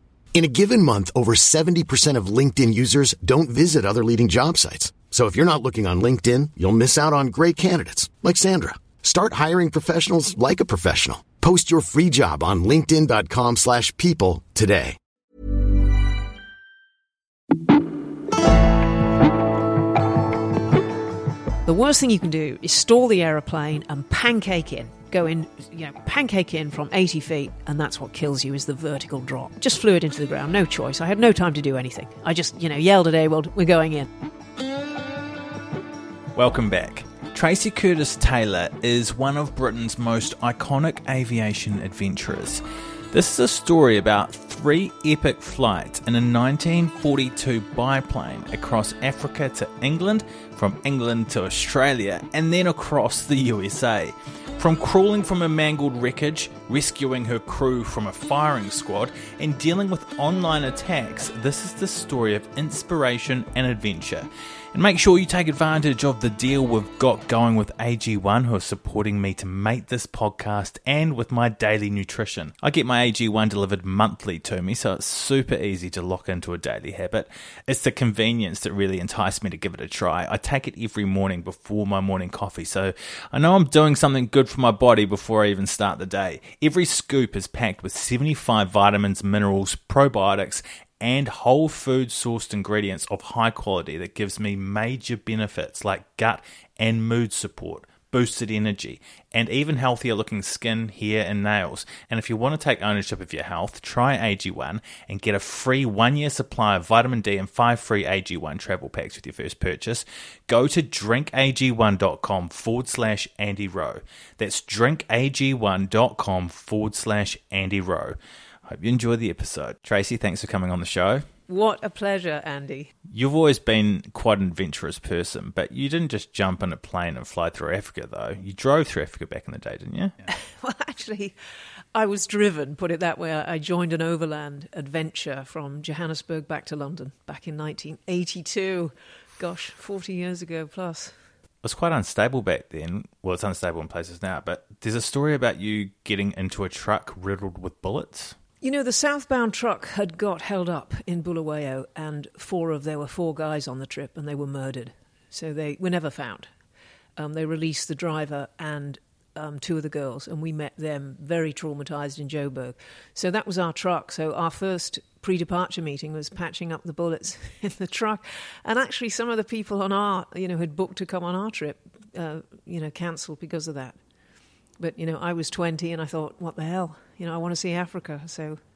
In a given month, over 70% of LinkedIn users don't visit other leading job sites. So if you're not looking on LinkedIn, you'll miss out on great candidates like Sandra. Start hiring professionals like a professional. Post your free job on linkedin.com/people today. The worst thing you can do is stall the aeroplane and pancake in. Go in, you know, pancake in from 80 feet, and that's what kills you is the vertical drop. Just flew it into the ground, no choice. I had no time to do anything. I just, you know, yelled at Ewald, we're going in. Welcome back. Tracey Curtis Taylor is one of Britain's most iconic aviation adventurers. This is a story about three epic flights in a 1942 biplane across Africa to England, from England to Australia, and then across the USA. From crawling from a mangled wreckage, rescuing her crew from a firing squad, and dealing with online attacks, this is the story of inspiration and adventure. And make sure you take advantage of the deal we've got going with AG1, who are supporting me to make this podcast and with my daily nutrition. I get my AG1 delivered monthly to me, so it's super easy to lock into a daily habit. It's the convenience that really enticed me to give it a try. I take it every morning before my morning coffee, so I know I'm doing something good for my body before I even start the day. Every scoop is packed with 75 vitamins, minerals, probiotics, and whole food sourced ingredients of high quality that gives me major benefits like gut and mood support, boosted energy, and even healthier looking skin, hair, and nails. And if you want to take ownership of your health, try AG1 and get a free one year supply of vitamin D and five free AG1 travel packs with your first purchase. Go to drinkag1.com forward slash Andy Rowe. That's drinkag1.com forward slash Andy Rowe. Hope you enjoy the episode. Tracey, thanks for coming on the show. What a pleasure, Andy. You've always been quite an adventurous person, but you didn't just jump in a plane and fly through Africa, though. You drove through Africa back in the day, didn't you? Well, actually, I was driven, put it that way. I joined an overland adventure from Johannesburg back to London back in 1982. Gosh, 40 years ago plus. It was quite unstable back then. Well, it's unstable in places now, but there's a story about you getting into a truck riddled with bullets. You know, the southbound truck had got held up in Bulawayo, and four of there were four guys on the trip, and they were murdered. So they were never found. Um, they released the driver and um, two of the girls, and we met them very traumatized in Joburg. So that was our truck. So our first pre-departure meeting was patching up the bullets in the truck, and actually some of the people on our, you know, had booked to come on our trip, uh, you know, cancelled because of that. But you know, I was twenty, and I thought, what the hell? You know, I want to see Africa, so